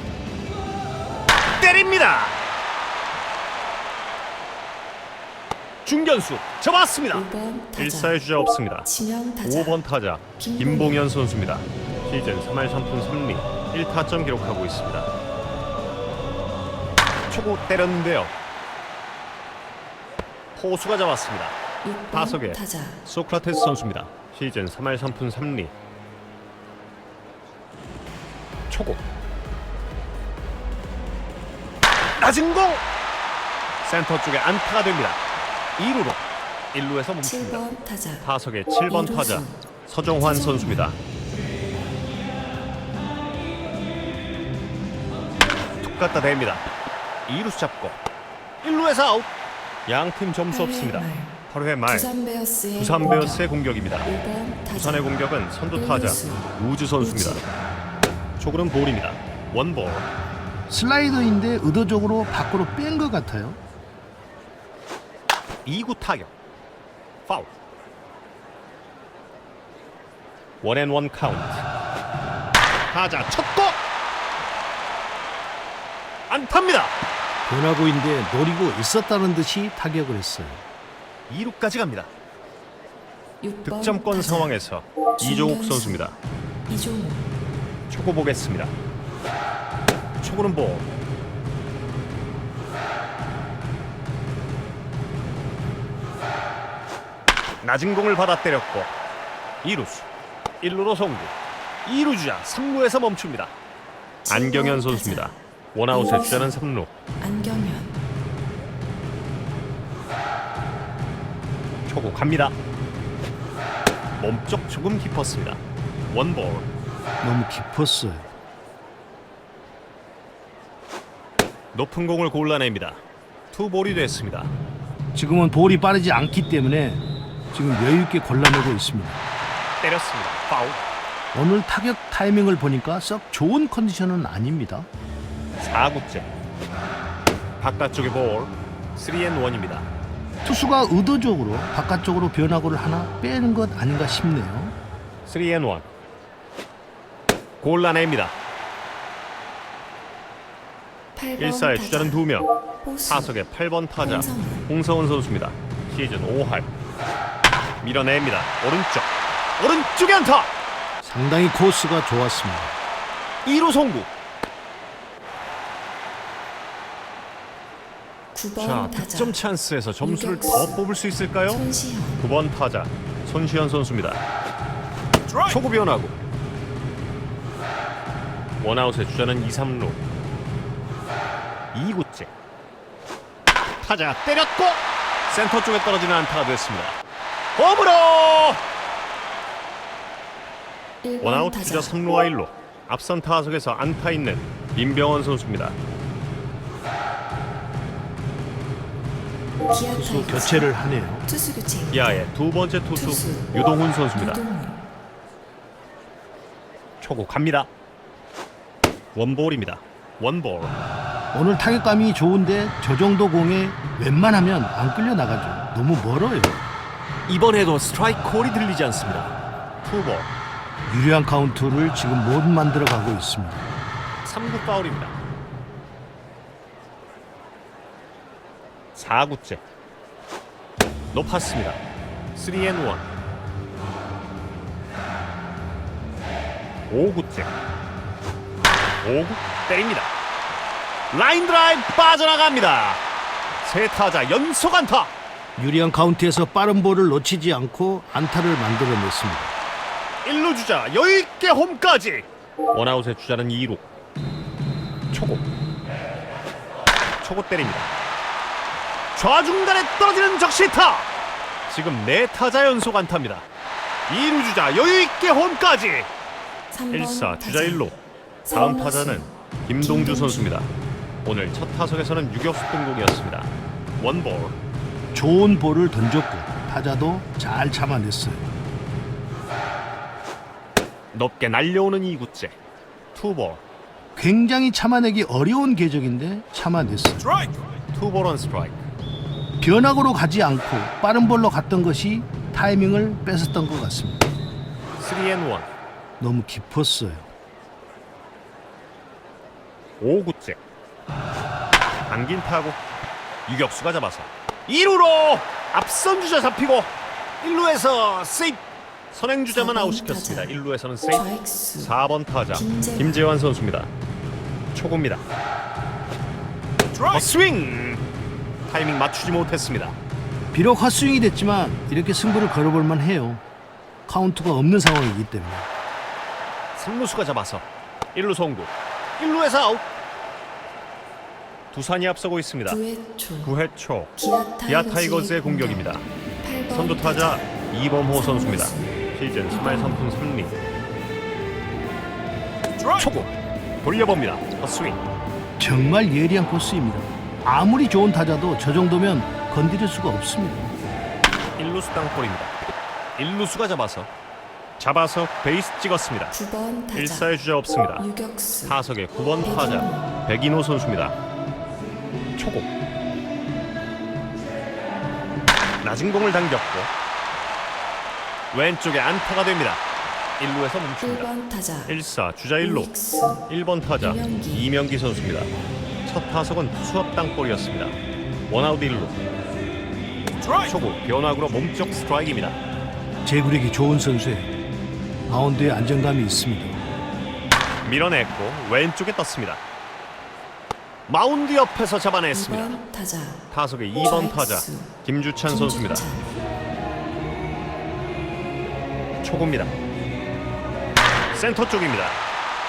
때립니다. 중견수 잡았습니다. 5번 타자 1사의 주자 없습니다. 진영 타자 5번 타자 김봉현 선수입니다. 시즌 3할 3푼 3리 1타점 기록하고 있습니다. 초구 때렸는데요. 포수가 잡았습니다. 6번 타석에 타자 소크라테스 선수입니다. 시즌 3할 3푼 3리 초구 낮은 공 센터 쪽에 안타가 됩니다. 2루로 1루에서 멈춥니다. 7번 타자 타석의 7번 타자 이루수. 서정환 선수입니다. 툭 갖다 댑니다. 2루수 잡고 1루에서 아웃. 양팀 점수 없습니다. 8회 말 두산 베어스의 공격입니다. 5번 타자 두산의 공격은 선두 타자. 우주 선수입니다. 초구는 볼입니다. 원볼 슬라이더인데 의도적으로 밖으로 뺀 것 같아요. 2구 타격 파울 원앤원 카운트 타자 첫고 안타입니다 변화구인데 노리고 있었다는 듯이 타격을 했어요. 2루까지 갑니다. 6번 득점권 상황에서 이종욱 선수입니다. 이종욱. 초구 보겠습니다. 초구는 볼. 낮은 공을 받아 때렸고 2루수 1루로 송구. 2루 주자 3루에서 멈춥니다. 안경현 선수입니다. 원아웃의 주자는 3루. 안경 초구 갑니다 몸쪽 조금 깊었습니다. 원볼 너무 깊었어요. 높은 공을 골라냅니다. 투볼이 됐습니다. 지금은 볼이 빠르지 않기 때문에 지금 여유 있게 골라내고 있습니다. 때렸습니다. 파울. 오늘 타격 타이밍을 보니까 썩 좋은 컨디션은 아닙니다. 4구째. 바깥쪽의 볼. 3앤 1입니다. 투수가 의도적으로 바깥쪽으로 변화구를 하나 빼는 것 아닌가 싶네요. 3앤1. 골라냅니다. 8번 1사의 타자. 주자는 2명. 호수. 타석의 8번 타자 홍성훈. 선수입니다. 시즌 5할. 밀어냅니다. 오른쪽. 오른쪽에 안타. 상당히 코스가 좋았습니다. 2루 송구. 9번 자, 타자. 득점 찬스에서 점수를 더. 뽑을 수 있을까요? 손시현 9번 타자 손시현 선수입니다. 초구 변화구. 원아웃의 주자는 2, 3루. 2구째. 타자 때렸고 센터 쪽에 떨어지는 안타가 됐습니다. 홈으로 1번 원아웃 타자. 주자 3루와 1루. 앞선 타석에서 안타 있는 임병원 선수입니다. 기아 투수 타이거즈. 교체를 하네요. 투수 교체 기아의 두 번째 투수 투수. 유동훈 선수입니다. 유동훈. 초구 갑니다. 원볼입니다. 원볼. 오늘 타격감이 좋은데 저 정도 공에 웬만하면 안 끌려 나가죠. 너무 멀어요. 이번에도 스트라이크 콜이 들리지 않습니다. 투볼. 유리한 카운트를 지금 못 만들어 가고 있습니다. 3구 파울입니다. 4구째. 높았습니다. 3앤1. 5구째. 5구 때립니다. 라인 드라이브 빠져나갑니다. 세 타자 연속 안타. 유리한 카운트에서 빠른 볼을 놓치지 않고 안타를 만들어냈습니다. 1루 주자 여유 있게 홈까지. 원아웃의 주자는 2루. 초고. 초고 때립니다. 좌중간에 떨어지는 적시타. 지금 네 타자 연속 안타입니다. 2루 주자 여유 있게 홈까지. 3번 1사 주자 타자. 1루. 다음. 타자는 김동주 선수입니다. 오늘 첫 타석에서는 유격수 등공이었습니다. 원볼. 좋은 볼을 던졌고 타자도 잘 참아냈어요. 높게 날려오는 2구째. 투볼. 굉장히 참아내기 어려운 궤적인데 참아냈어요. 투볼 원 스트라이크. 변화구로 가지 않고 빠른 볼로 갔던 것이 타이밍을 뺏었던 것 같습니다. 3앤 1. 너무 깊었어요. 5구째. 당긴 타고 유격수가 잡아서 2루로 앞선 주자 잡히고 1루에서 세이프. 선행 주자만 사번 아웃시켰습니다. 타자. 1루에서는 세이프. 좌익수. 4번 타자. 김재환. 선수입니다. 초구입니다. 헛스윙 타이밍 맞추지 못했습니다 비록 헛스윙이 됐지만 이렇게 승부를 걸어볼 만 해요. 카운트가 없는 상황이기 때문에. 3루수가 잡아서 1루 송구 1루에서 아웃 두산이 앞서고 있습니다 9회 초 9회 초 기아 타이거즈의 공격입니다 8번 선두 타자 이범호 선수입니다. 시즌 3할 3푼 3리. 초구 돌려봅니다. 헛스윙. 정말 예리한 코스입니다. 아무리 좋은 타자도 저 정도면 건드릴 수가 없습니다. 1루수 땅볼입니다. 1루수가 잡아서 잡아서 베이스 찍었습니다. 9번 타자 1사의 주자 없습니다. 유격수 타석의 9번 타자 백인호 선수입니다. 초구. 낮은 공을 당겼고 왼쪽에 안타가 됩니다. 1루에서 멈춥니다. 1번 타자 1사 주자 1루 우익수 1번 타자 이명기. 이명기 선수입니다. 첫 타석은 투수업 땅볼이었습니다. 원아웃 1루. 초구 변화구로 몸쪽 스트라이크입니다. 제구력이 좋은 선수예요. 마운드에 안정감이 있습니다. 밀어냈고 왼쪽에 떴습니다. 마운드 옆에서 잡아냈습니다. 2번 타자 타석의 2번 타자 좌익수. 김주찬 선수입니다. 김주찬. 초구입니다. 센터 쪽입니다.